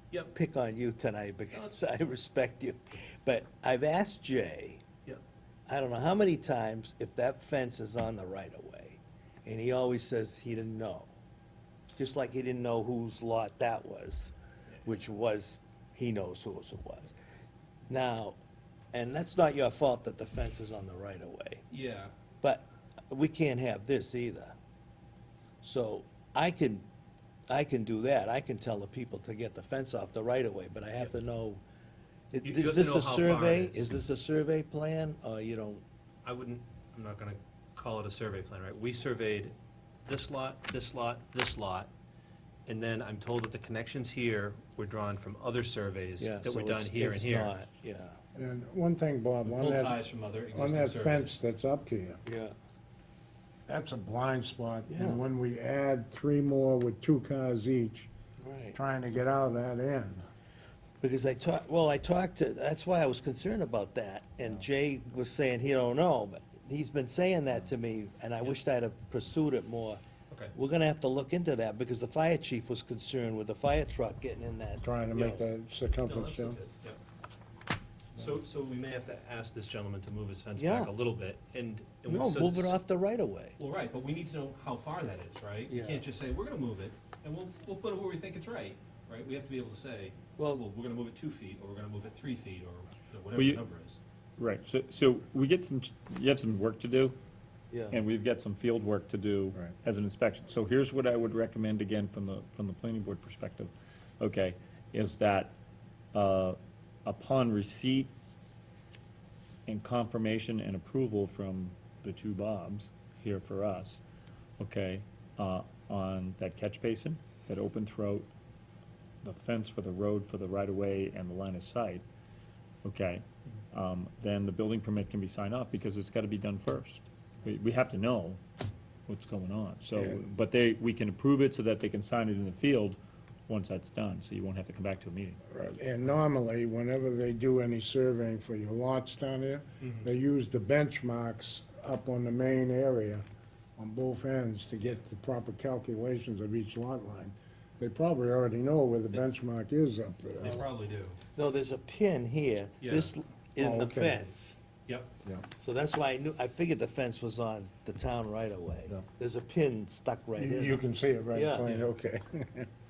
Yep. pick on you tonight because I respect you, but I've asked Jay, Yeah, I don't know how many times, if that fence is on the right of way, and he always says he didn't know. Just like he didn't know whose lot that was, which was, he knows whose it was. Now, and that's not your fault that the fence is on the right of way. yeah, But we can't have this either. So I can, I can do that, I can tell the people to get the fence off the right of way, but I have to know, i- You- you have is to this know a how far it survey? is. Is this a survey plan, or you don't, I wouldn't, I'm not gonna call it a survey plan, right? We surveyed this lot, this lot, this lot, and then I'm told that the connections here were drawn from other surveys yeah, that so were done it's, here and it's here. not, yeah. And one thing, Bob, on Pull that, ties from other on existing that surveys. fence that's up to you, Yeah. that's a blind spot. Yeah. And when we add three more with two cars each, Right. trying to get out of that end, Because I talked, well, I talked to, that's why I was concerned about that, and Jay was saying he don't know, but he's been saying that to me, and I wished I'd have pursued it more. Okay. We're gonna have to look into that, because the fire chief was concerned with the fire truck getting in that. trying to make Yeah. that No, circumference, that's you know? okay, yeah. So, so we may have to ask this gentleman to move his fence Yeah. back a little bit, and. and we- No, so- move it off the right of way. Well, right, but we need to know how far that is, right? You Yeah. can't just say, we're gonna move it, and we'll, we'll put it where we think it's right, right? We have to be able to say, well, Well- we're gonna move it two feet, or we're gonna move it three feet, or you know, whatever Well, the you- number is. Right, so, so we get some, you have some work to do. Yeah. And we've got some field work to do Right. as an inspection. So here's what I would recommend again from the, from the planning board perspective, okay, is that, uh, upon receipt and confirmation and approval from the two Bobs here for us, okay, uh, on that catch basin, that open throat, the fence for the road for the right-of-way and the line of sight, okay, um, then the building permit can be signed off, because it's gotta be done first. We, we have to know what's going on, so, Yeah. but they, we can approve it so that they can sign it in the field once that's done, so you won't have to come back to a meeting. And normally, whenever they do any surveying for your lots down there, Mm-hmm. they use the benchmarks up on the main area on both ends to get the proper calculations of each lot line. They probably already know where the benchmark is up They there. probably do. No, there's a pin here, this, Yeah. in Oh, the okay. fence. Yep, So that's why I knew, I figured the fence was on the town right of way. Yeah. There's a pin stuck right You in. you it. can see it right Yeah. plain, okay.